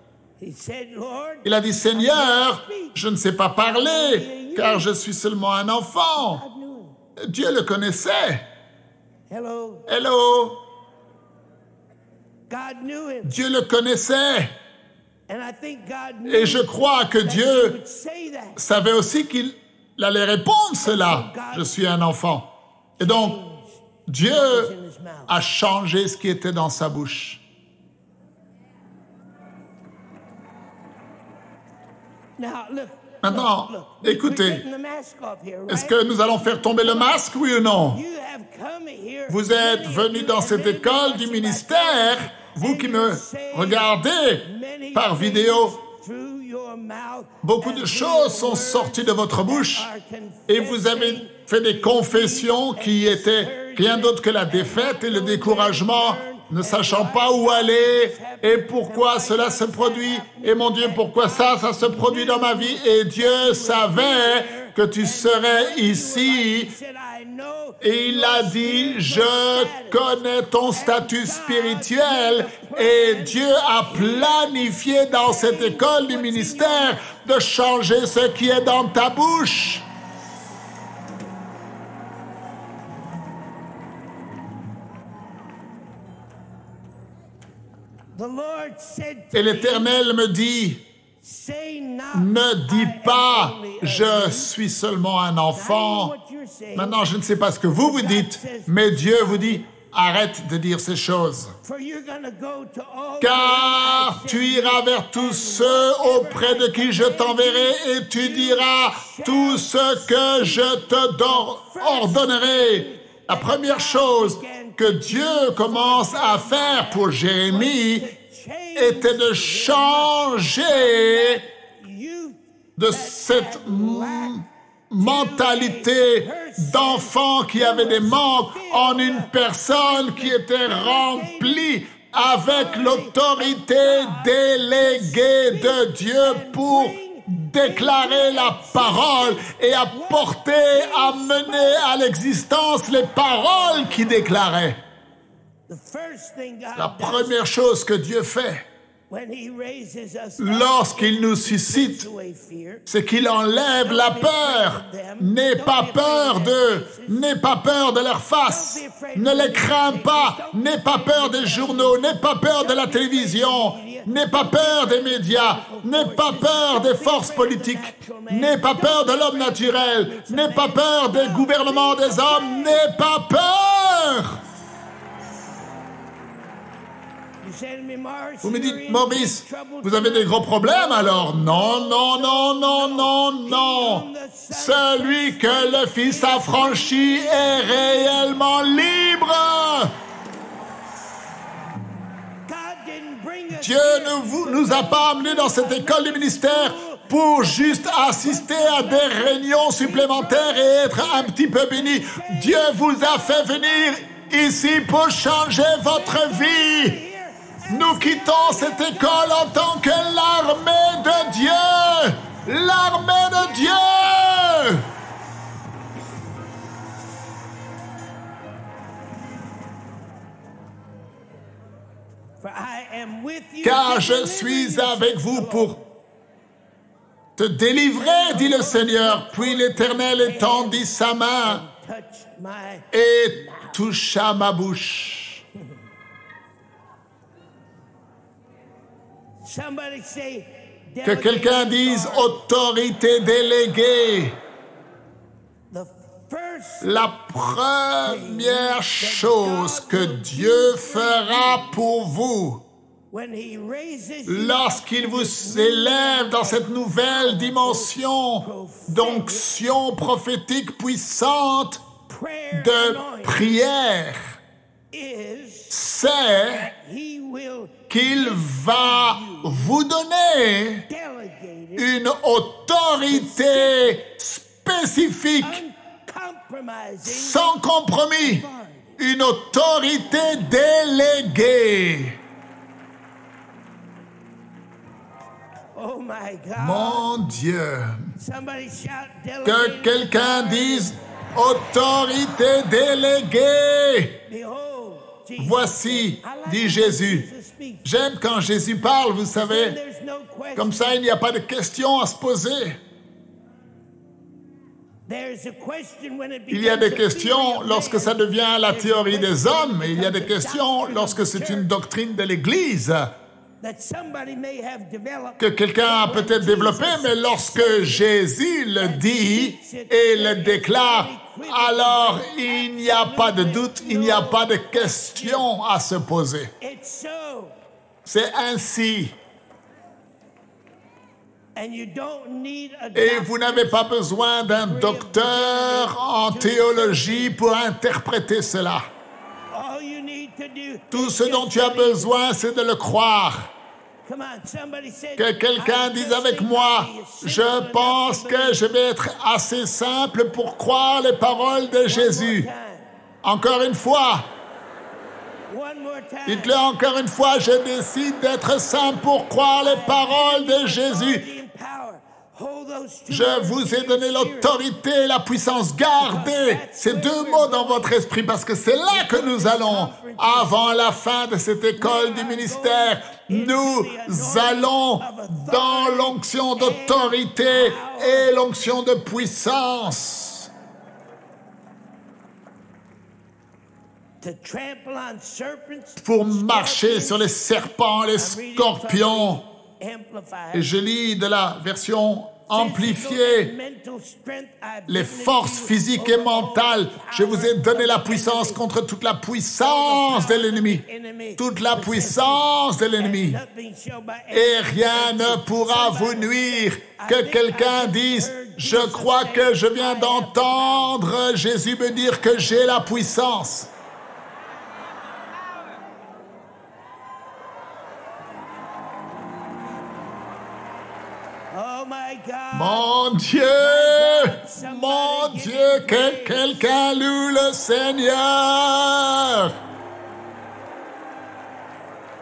Il a dit, Seigneur, je ne sais pas parler car je suis seulement un enfant. Dieu le connaissait. Hello. Hello. God knew him. Dieu le connaissait. And I think God knew Et je crois que Dieu savait aussi qu'il allait répondre cela. Je suis un enfant. Et donc, Dieu a changé ce qui était dans sa bouche. Now, look. Maintenant, écoutez. Est-ce que nous allons faire tomber le masque, oui ou non? Vous êtes venus dans cette école du ministère, vous qui me regardez par vidéo, through your mouth, beaucoup de choses sont sorties de votre bouche et vous avez fait des confessions qui étaient rien d'autre que la défaite et le découragement, ne sachant pas où aller et pourquoi cela se produit. Et mon Dieu, pourquoi ça, ça se produit dans ma vie. Et Dieu savait que tu serais ici. Et il a dit, je connais ton statut spirituel et Dieu a planifié dans cette école du ministère de changer ce qui est dans ta bouche. Et l'Éternel me dit, ne dis pas, je youth." suis seulement un enfant. Maintenant, je ne sais pas ce que vous vous dites, mais Dieu vous dit, arrête de dire ces choses. Car tu iras vers tous ceux auprès de qui je t'enverrai et tu diras tout ce que je te ordonnerai. La première chose que Dieu commence à faire pour Jérémie était de changer de cette mentalité d'enfant qui avait des manques en une personne qui était remplie avec l'autorité déléguée de Dieu pour déclarer la parole et apporter, amener à l'existence les paroles thing God La première chose que Dieu fait lorsqu'il nous suscite c'est qu'il enlève la peur. N'aie pas peur d'eux, n'aie pas peur de leur face, ne les crains pas, n'aie pas peur des journaux, n'aie pas peur de la télévision, n'aie pas peur des médias, n'aie pas peur des forces politiques, n'aie pas peur de l'homme naturel, n'aie pas peur des gouvernements des hommes, n'aie pas peur. Vous me dites, Maurice, vous avez des gros problèmes alors Non, non, non, non, non, non. Celui que le Fils a franchi est réellement libre. Dieu ne vous, nous a pas amenés dans cette école du ministère pour juste assister à des réunions supplémentaires et être un petit peu bénis. Dieu vous a fait venir ici pour changer votre vie. Nous quittons cette école en tant que l'armée de Dieu. L'armée de Dieu. Car je suis avec vous pour te délivrer, dit le Seigneur. Puis l'Éternel étendit sa main et toucha ma bouche. Que quelqu'un dise autorité déléguée. La première chose que Dieu fera pour vous. lorsqu'il vous élève dans cette nouvelle dimension d'onction prophétique puissante de prière, will qu'il va vous donner une autorité spécifique, sans compromis, une autorité déléguée. oh Mon Dieu, que quelqu'un dise autorité déléguée. Voici, dit Jésus. J'aime quand Jésus parle, vous savez. Comme ça, il n'y a pas de questions à se poser. Il y a des questions lorsque ça devient la théorie des hommes, il y a des questions lorsque c'est une doctrine de l'Église que quelqu'un a peut-être développé, mais lorsque Jésus le dit et le déclare, alors il n'y a pas de doute, il n'y a pas de question à se poser. C'est ainsi. Et vous n'avez pas besoin d'un docteur en théologie pour interpréter cela. All you need to do Tout ce dont tu as besoin, c'est de le croire. Que quelqu'un dise avec moi, je pense que believe." je vais être assez simple pour croire les paroles de Jésus. Encore une fois, dites-le encore une fois, je décide d'être simple pour croire les paroles de Jésus. Je vous ai donné l'autorité et la puissance. Gardez ces deux mots dans votre esprit parce que c'est là que nous allons. Avant la fin de cette école du ministère, nous allons dans l'onction d'autorité et l'onction de puissance pour marcher sur les serpents, les scorpions. Et je lis de la version amplifiée les forces physiques et mentales. Je vous ai donné la puissance contre toute la puissance de l'ennemi. Toute la puissance de l'ennemi. Et rien ne pourra vous nuire. Que quelqu'un dise, je crois que je viens d'entendre Jésus me dire que j'ai la puissance. Mon Dieu, mon Dieu, que quelqu'un loue le Seigneur.